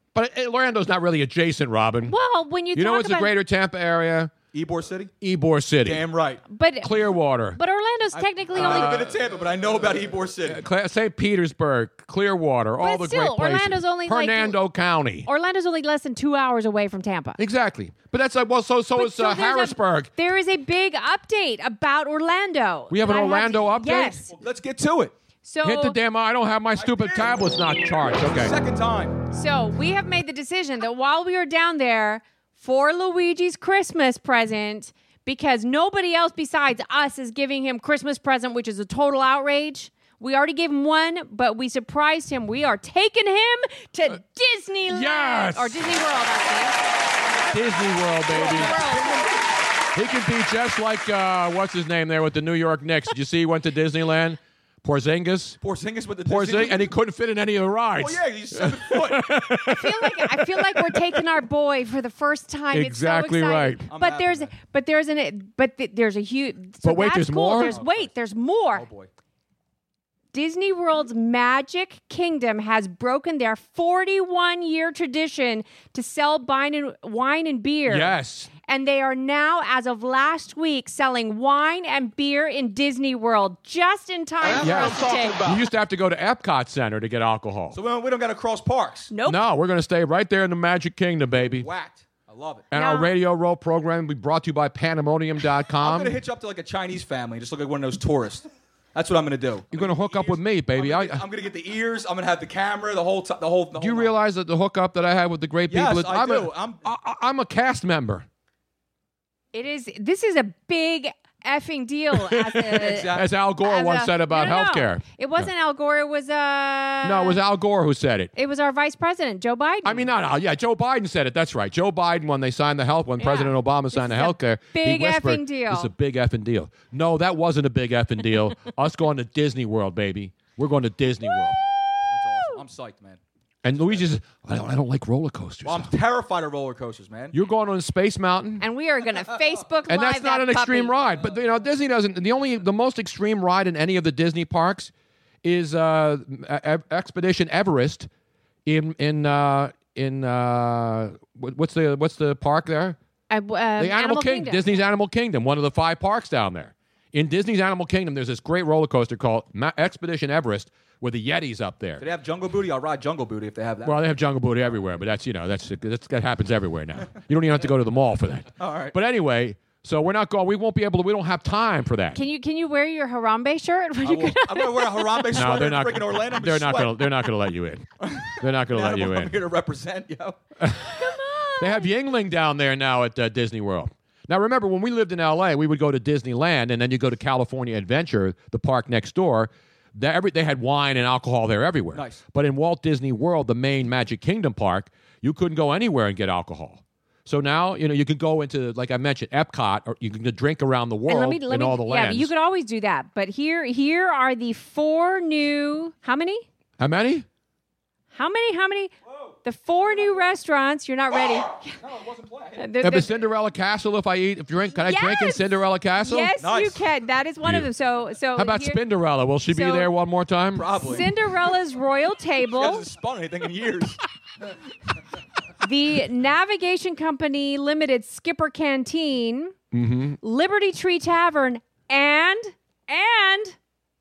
But uh, Orlando's not really adjacent, Robin. Well, when you, you talk know it's the about, greater Tampa area, Ybor City. Ybor City, Damn right. but Clearwater, but Orlando's technically I've never only Uh, been to Tampa, but I know about Ybor City. Cla- St. Petersburg, Clearwater, all the still, great places. Orlando's only, like, Hernando County. Orlando's only less than two hours away from Tampa. exactly. But that's like well, so so But is so uh, there's a- Harrisburg. there is a big update about Orlando. We have an I Orlando update? Yes. Let's get to it. So Hit the damn! I don't have my stupid did. tablet's not charged. Okay. Second time. So we have made the decision that while we are down there for Luigi's Christmas present, because nobody else besides us is giving him Christmas present, which is a total outrage. We already gave him one, but we surprised him. We are taking him to Disneyland Uh, yes! or Disney World. Actually. Disney World, baby. World. He can be just like uh, what's his name there with the New York Knicks. Did you see he went to Disneyland? Porzingis. Porzingis with the Porzingis, and he couldn't fit in any of the rides. Well, Oh, yeah, he's seven foot. I feel like I feel like we're taking our boy for the first time. Exactly it's so right. exciting. I'm But happy, there's man. but there's an but th- there's a huge. But wait, there's more? There's wait, there's more. Oh boy. Disney World's Magic Kingdom has broken their 41 year tradition to sell wine and, wine and beer. Yes. And they are now, as of last week, selling wine and beer in Disney World just in time Yes. for us to take. You used to have to go to Epcot Center to get alcohol. So we don't, we don't got to cross parks. Nope. No, we're going to stay right there in the Magic Kingdom, baby. Whacked. I love it. And No. our radio row program will be brought to you by I'm Panamonium.com. gonna hitch up to like a Chinese family, just look like one of those tourists. That's what I'm gonna do. You're going to hook up with me, baby. I, I'm gonna, I'm gonna get the ears. I'm gonna have the camera. The whole. T- the whole. The do you whole realize that the hookup that I had with the great Yes, people? is- I I'm do. A, I'm- I, I- I'm a cast member. It is. This is a big effing deal. As a, As Al Gore as once a- said about No, no, no. healthcare. It wasn't Al Gore. It was. Uh, No, it was Al Gore who said it. It was our vice president, Joe Biden. I mean, not Al. Yeah, Joe Biden said it. That's right. Joe Biden, when they signed the health, when Yeah. President Obama This signed the is a health care, big he whispered, effing deal. It's a big effing deal. No, that wasn't a big effing deal. Us going to Disney World, baby. We're going to Disney World. That's awesome. I'm psyched, man. And Luigi says, I don't, I don't like roller coasters. Well, I'm terrified of roller coasters, man. You're going on Space Mountain. and we are going to Facebook and live that's not that an extreme puppy. ride. But you know, Disney doesn't. The only, the most extreme ride in any of the Disney parks is uh, E- Expedition Everest in in uh, in uh, what- what's the what's the park there? Uh, w- um, The Animal, Kingdom. Disney's Animal Kingdom, one of the five parks down there. In Disney's Animal Kingdom, there's this great roller coaster called Ma- Expedition Everest, where the Yeti's up there. If they have Jungle Booty, I'll ride Jungle Booty if they have that. Well, they have jungle booty everywhere, but that's you know that's, that's that happens everywhere now. You don't even have to go to the mall for that. All right. But anyway, so we're not going. We won't be able to. We don't have time for that. Can you can you wear your Harambe shirt? When I you will, go- I'm gonna wear a Harambe sweater no, they're in not. freaking Orlando. They're not going. to They're not going to let you in. They're not going to let you I'm in. here to represent, yo. They have Yingling down there now at uh, Disney World. Now, remember, when we lived in LA, we would go to Disneyland and then you go to California Adventure, the park next door. They, every, they had wine and alcohol there everywhere. Nice. But in Walt Disney World, the main Magic Kingdom park, you couldn't go anywhere and get alcohol. So now, you know, you can go into, like I mentioned, Epcot, or you can drink around the world and let me, let in me, all the yeah, but lands. you could always do that. But here here are the four new how many? How many? How many? How many? The four new restaurants. You're not ready. The- If the- it's Cinderella Castle, if I eat, if drink, can I drink in Yes! Cinderella Castle? yes, you Nice. can. That is one of Yeah. them. So so How about here- Spinderella? Will she be So- there one more time? Probably. Cinderella's Royal She Table, hasn't spun anything in years. Oh, the Navigation Company Limited Skipper Canteen, Mm-hmm. Liberty Tree Tavern, and and